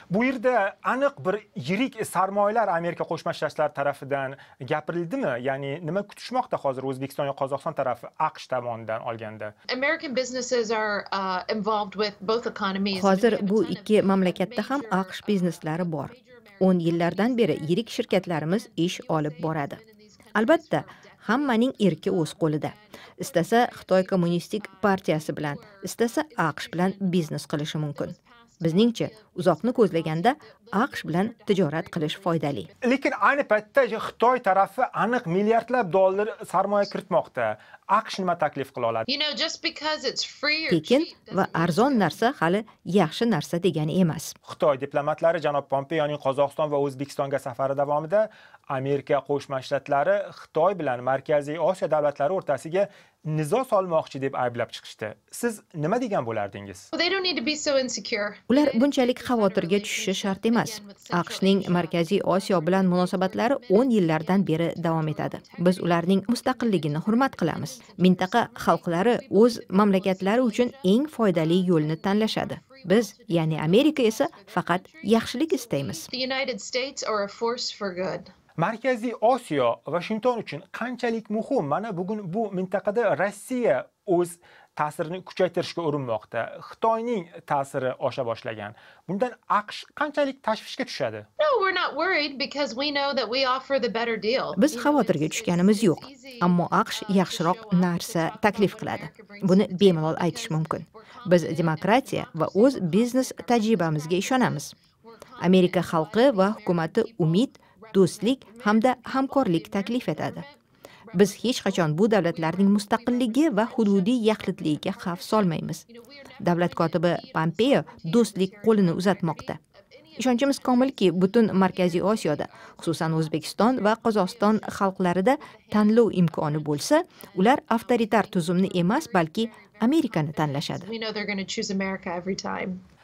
bu yerda aniq bir yirik sarmoyalar amerika qo'shma shtatlari tarafidan gapirildimi ya'ni nima kutishmoqda hozir o'zbekiston yo qozog'iston tarafi aqsh tomonidan olganda American businesses are uh, involved with both economies. hozir bu ikki mamlakatda ham aqsh bizneslari bor o'n yillardan beri yirik shirkatlarimiz ish olib boradi. Albatta hammaning erki o'z qo'lida. Istasa xitoy kommunistik partiyasi bilan istasa aqsh bilan biznes qilishi mumkin. Bizningcha uzoqni ko'zlaganda aqsh bilan tijorat qilish foydali. Lekin ayni paytda xitoy tarafi aniq milliardlab dollar sarmoya kiritmoqda. Aqsh nima taklif qila oladi? Tekin va arzon narsa hali yaxshi narsa degani emas. Xitoy diplomatlari janob pompeyoning qozog'iston va o'zbekistonga safari davomida amerika qo'shma shtatlari xitoy bilan markaziy osiyo davlatlari o'rtasiga nizo solmoqchi deb ayblab chiqishdi. Siz nima degan bo'lardingiz? Ular bunchalik xavotirga tushishi shart emas. Aqshning markaziy osiyo bilan munosabatlari 10 yillardan beri davom etadi. Biz ularning mustaqilligini hurmat qilamiz. Mintaqa xalqlari o'z mamlakatlari uchun eng foydali yo'lni tanlashadi. Biz ya'ni amerika esa faqat yaxshilik istaymiz Markaziy osiyo vashington uchun qanchalik muhim? Mana bugun bu mintaqada rossiya o'z ta'sirini kuchaytirishga urinmoqda. Xitoyning ta'siri osha boshlagan. Bundan aqsh qanchalik tashvishga tushadi? Biz xavotirga tushganimiz yo'q ammo aqsh yaxshiroq narsa taklif qiladi. Buni bemalol aytish mumkin. Biz demokratiya va o'z biznes tajribamizga ishonamiz. Amerika xalqi va hukumati umid do'stlik hamda hamkorlik taklif etadi. Biz hech qachon bu davlatlarning mustaqilligi va hududiy yaxlitligiga xavf solmaymiz. Davlat kotibi pompeo do'stlik qo'lini uzatmoqda. Ishonchimiz komilki butun markaziy osiyoda xususan o'zbekiston va qozog'iston xalqlarida tanlov imkoni bo'lsa ular avtoritar tuzumni emas balki amerikani tanlashadi.